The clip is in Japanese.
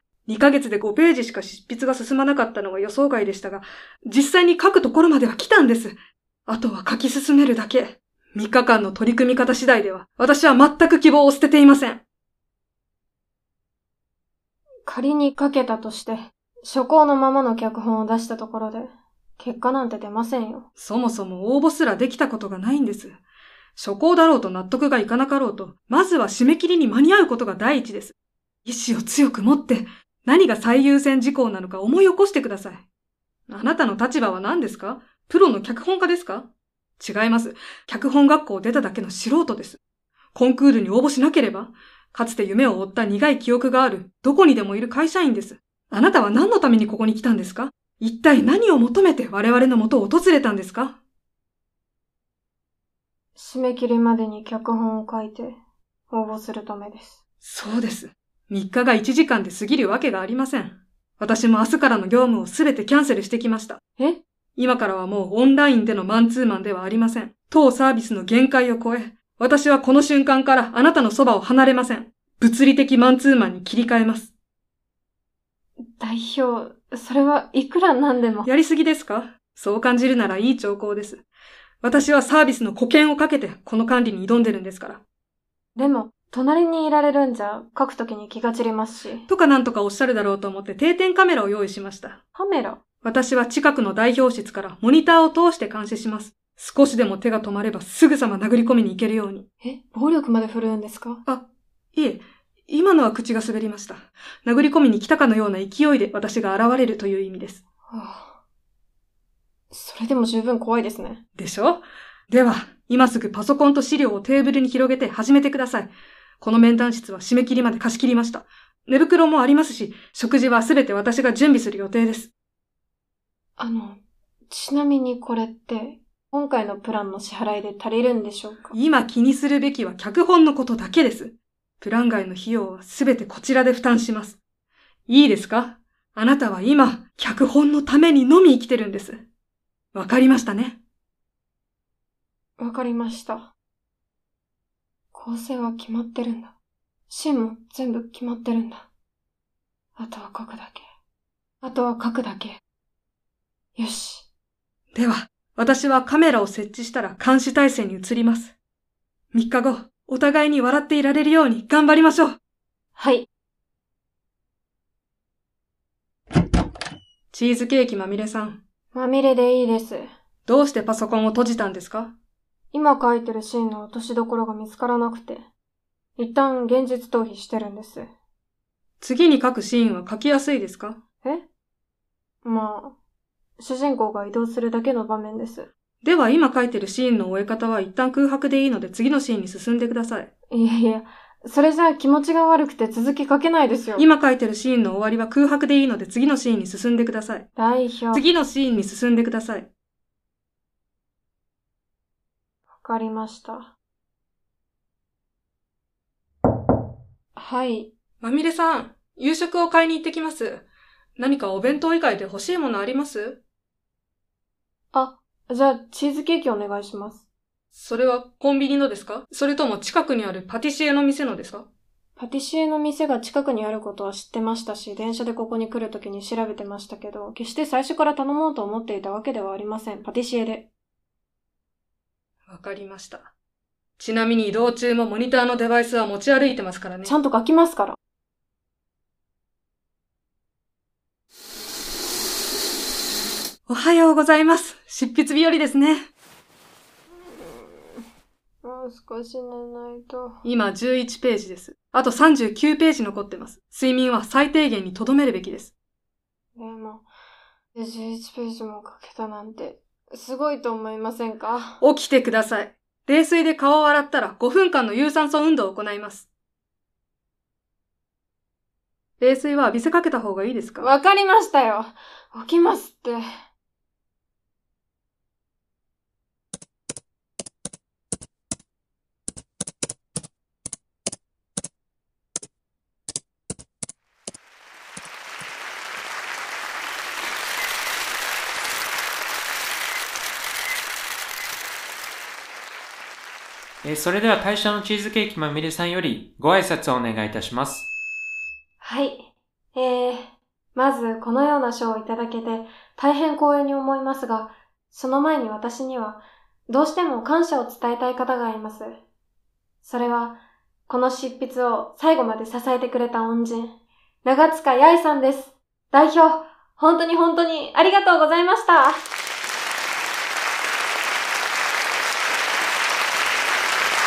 2ヶ月で5ページしか執筆が進まなかったのが予想外でしたが、実際に書くところまでは来たんです。あとは書き進めるだけ。3日間の取り組み方次第では、私は全く希望を捨てていません。仮に書けたとして、初行のままの脚本を出したところで、結果なんて出ませんよ。そもそも応募すらできたことがないんです。初行だろうと納得がいかなかろうと、まずは締め切りに間に合うことが第一です。意志を強く持って、何が最優先事項なのか思い起こしてください。あなたの立場は何ですか？プロの脚本家ですか？違います。脚本学校を出ただけの素人です。コンクールに応募しなければ、かつて夢を追った苦い記憶がある、どこにでもいる会社員です。あなたは何のためにここに来たんですか？一体何を求めて我々の元を訪れたんですか？締め切りまでに脚本を書いて、応募するためです。そうです。3日が1時間で過ぎるわけがありません。私も明日からの業務をすべてキャンセルしてきました。え？今からはもうオンラインでのマンツーマンではありません。当サービスの限界を超え、私はこの瞬間からあなたのそばを離れません。物理的マンツーマンに切り替えます。代表、それはいくらなんでも。やりすぎですか？そう感じるならいい兆候です。私はサービスの保険をかけてこの管理に挑んでるんですから。でも、隣にいられるんじゃ、書くときに気が散りますし。とかなんとかおっしゃるだろうと思って定点カメラを用意しました。カメラ？私は近くの代表室からモニターを通して監視します。少しでも手が止まればすぐさま殴り込みに行けるように。え、暴力まで振るうんですか？あ、いえ、今のは口が滑りました。殴り込みに来たかのような勢いで私が現れるという意味です。はあ、それでも十分怖いですね。でしょ？では、今すぐパソコンと資料をテーブルに広げて始めてください。この面談室は締め切りまで貸し切りました。寝袋もありますし、食事はすべて私が準備する予定です。あの、ちなみにこれって、今回のプランの支払いで足りるんでしょうか？今気にするべきは脚本のことだけです。プラン外の費用はすべてこちらで負担します。いいですか？あなたは今、脚本のためにのみ生きてるんです。わかりましたね？わかりました。構成は決まってるんだ。シーンも全部決まってるんだ。あとは書くだけ。あとは書くだけ。よし。では、私はカメラを設置したら監視体制に移ります。3日後、お互いに笑っていられるように頑張りましょう。はい。チーズケーキまみれさん、まみれでいいです。どうしてパソコンを閉じたんですか？今書いてるシーンの落としどころが見つからなくて、一旦現実逃避してるんです。次に書くシーンは書きやすいですか？え？まあ、主人公が移動するだけの場面です。では今書いてるシーンの終え方は一旦空白でいいので次のシーンに進んでください。いやいや、それじゃあ気持ちが悪くて続き書けないですよ。今書いてるシーンの終わりは空白でいいので次のシーンに進んでください。代表。わ次のシーンに進んでください。かりました。はい。まみれさん、夕食を買いに行ってきます。何かお弁当以外で欲しいものあります？あ、じゃあチーズケーキお願いします。それはコンビニのですか？それとも近くにあるパティシエの店のですか？パティシエの店が近くにあることは知ってましたし、電車でここに来るときに調べてましたけど、決して最初から頼もうと思っていたわけではありません。パティシエで。わかりました。ちなみに移動中もモニターのデバイスは持ち歩いてますからね。ちゃんと書きますから。おはようございます。執筆日和ですね。もう少し寝ないと。今11ページです。あと39ページ残ってます。睡眠は最低限に留めるべきです。でも、11ページも書けたなんて、すごいと思いませんか？起きてください。冷水で顔を洗ったら5分間の有酸素運動を行います。冷水は浴びせかけた方がいいですか？わかりましたよ。起きますって。えそれでは対象のチーズケーキまみれさんよりご挨拶をお願いいたします。はい。えー、まずこのような賞をいただけて大変光栄に思いますが、その前に私にはどうしても感謝を伝えたい方がいます。それは、この執筆を最後まで支えてくれた恩人、長塚八重さんです。代表、本当に本当にありがとうございました。